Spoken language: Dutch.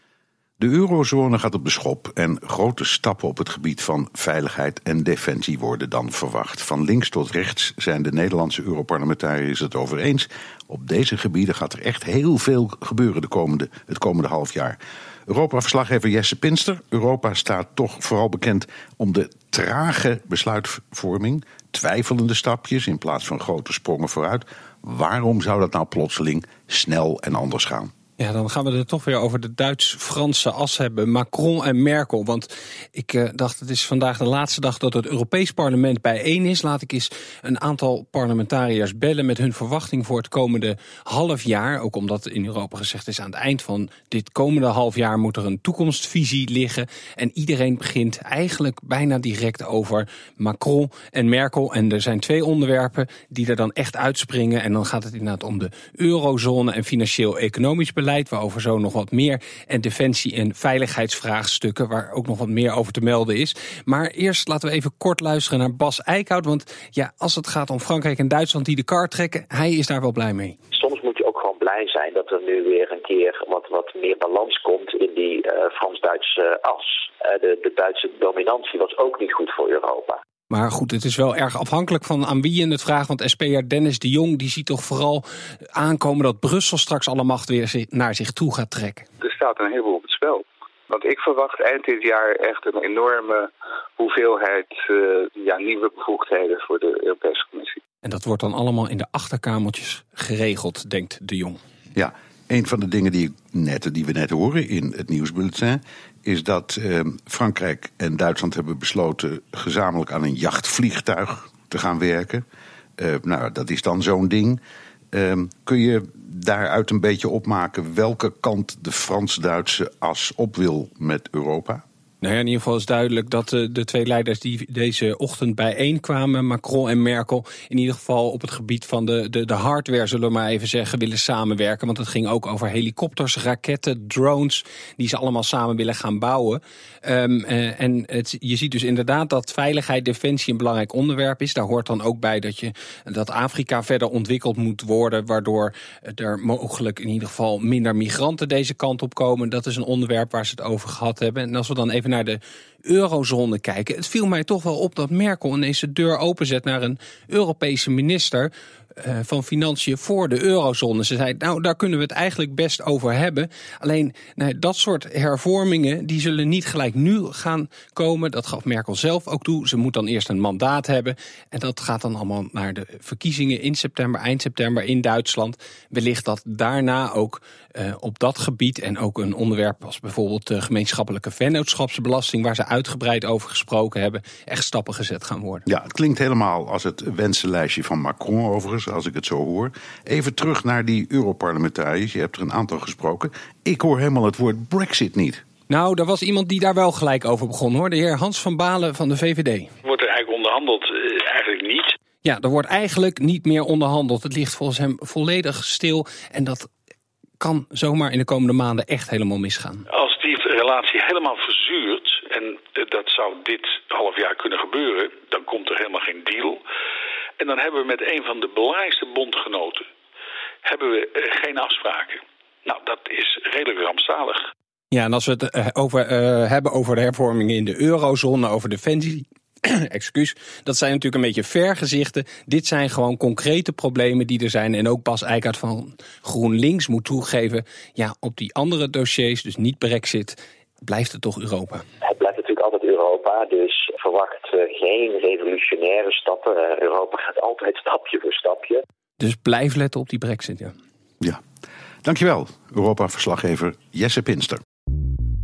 De eurozone gaat op de schop en grote stappen op het gebied van veiligheid en defensie worden dan verwacht. Van links tot rechts zijn de Nederlandse Europarlementariërs het over eens. Op deze gebieden gaat er echt heel veel gebeuren de komende, het komende half jaar. Europa-verslaggever Jesse Pinster. Europa staat toch vooral bekend om de trage besluitvorming, twijfelende stapjes in plaats van grote sprongen vooruit. Waarom zou dat nou plotseling snel en anders gaan? Ja, dan gaan we het toch weer over de Duits-Franse as hebben. Macron en Merkel. Want ik uh, dacht, het is vandaag de laatste dag dat het Europees Parlement bijeen is. Laat ik eens een aantal parlementariërs bellen met hun verwachting voor het komende half jaar. Ook omdat in Europa gezegd is, aan het eind van dit komende half jaar moet er een toekomstvisie liggen. En iedereen begint eigenlijk bijna direct over Macron en Merkel. En er zijn twee onderwerpen die er dan echt uitspringen. En dan gaat het inderdaad om de eurozone en financieel-economisch beleid waarover zo nog wat meer. En defensie- en veiligheidsvraagstukken, waar ook nog wat meer over te melden is. Maar eerst laten we even kort luisteren naar Bas Eickhout. Want ja, als het gaat om Frankrijk en Duitsland die de kaart trekken, hij is daar wel blij mee. Soms moet je ook gewoon blij zijn dat er nu weer een keer wat, wat meer balans komt in die uh, Frans-Duitse as. Uh, de, de Duitse dominantie was ook niet goed voor Europa. Maar goed, het is wel erg afhankelijk van aan wie je het vraagt. Want SPR Dennis de Jong die ziet toch vooral aankomen dat Brussel straks alle macht weer naar zich toe gaat trekken. Er staat een heleboel op het spel. Want ik verwacht eind dit jaar echt een enorme hoeveelheid uh, ja, nieuwe bevoegdheden voor de Europese Commissie. En dat wordt dan allemaal in de achterkamertjes geregeld, denkt de Jong. Ja, een van de dingen die, die we net horen in het nieuwsbulletin is dat eh, Frankrijk en Duitsland hebben besloten gezamenlijk aan een jachtvliegtuig te gaan werken. Uh, nou, dat is dan zo'n ding. Uh, kun je daaruit een beetje opmaken welke kant de Frans-Duitse as op wil met Europa? Nou ja, in ieder geval is duidelijk dat de, de twee leiders die deze ochtend bijeenkwamen, Macron en Merkel, in ieder geval op het gebied van de, de, de hardware, zullen we maar even zeggen, willen samenwerken. Want het ging ook over helikopters, raketten, drones, die ze allemaal samen willen gaan bouwen. Um, uh, en je ziet dus inderdaad dat veiligheid, defensie een belangrijk onderwerp is. Daar hoort dan ook bij dat, je, dat Afrika verder ontwikkeld moet worden, waardoor er mogelijk in ieder geval minder migranten deze kant op komen. Dat is een onderwerp waar ze het over gehad hebben. En als we dan even naar de eurozone kijken. Het viel mij toch wel op dat Merkel ineens de deur openzet naar een Europese minister uh, van Financiën voor de eurozone. Ze zei, nou daar kunnen we het eigenlijk best over hebben. Alleen dat soort hervormingen die zullen niet gelijk nu gaan komen. Dat gaf Merkel zelf ook toe. Ze moet dan eerst een mandaat hebben. En dat gaat dan allemaal naar de verkiezingen in september, eind september in Duitsland. Wellicht dat daarna ook uh, op dat gebied en ook een onderwerp als bijvoorbeeld de gemeenschappelijke vennootschapsbelasting, waar ze uitgebreid over gesproken hebben, echt stappen gezet gaan worden. Ja, het klinkt helemaal als het wensenlijstje van Macron overigens, als ik het zo hoor. Even terug naar die Europarlementariërs. Je hebt er een aantal gesproken. Ik hoor helemaal het woord Brexit niet. Nou, er was iemand die daar wel gelijk over begon hoor. De heer Hans van Balen van de VVD. Wordt er eigenlijk onderhandeld? Uh, eigenlijk niet. Ja, er wordt eigenlijk niet meer onderhandeld. Het ligt volgens hem volledig stil. En dat kan zomaar in de komende maanden echt helemaal misgaan. Als die relatie helemaal verzuurt, en dat zou dit half jaar kunnen gebeuren, dan komt er helemaal geen deal. En dan hebben we met een van de belangrijkste bondgenoten hebben we geen afspraken. Nou, dat is redelijk rampzalig. Ja, en als we het over, uh, hebben over de hervormingen in de eurozone, over defensie, excuus, dat zijn natuurlijk een beetje vergezichten. Dit zijn gewoon concrete problemen die er zijn. En ook Bas Eickhout van GroenLinks moet toegeven... ja, op die andere dossiers, dus niet Brexit, blijft het toch Europa? Het blijft natuurlijk altijd Europa, dus verwacht uh, geen revolutionaire stappen. Uh, Europa gaat altijd stapje voor stapje. Dus blijf letten op die Brexit, ja. Ja. Dankjewel, Europa-verslaggever Jesse Pinster.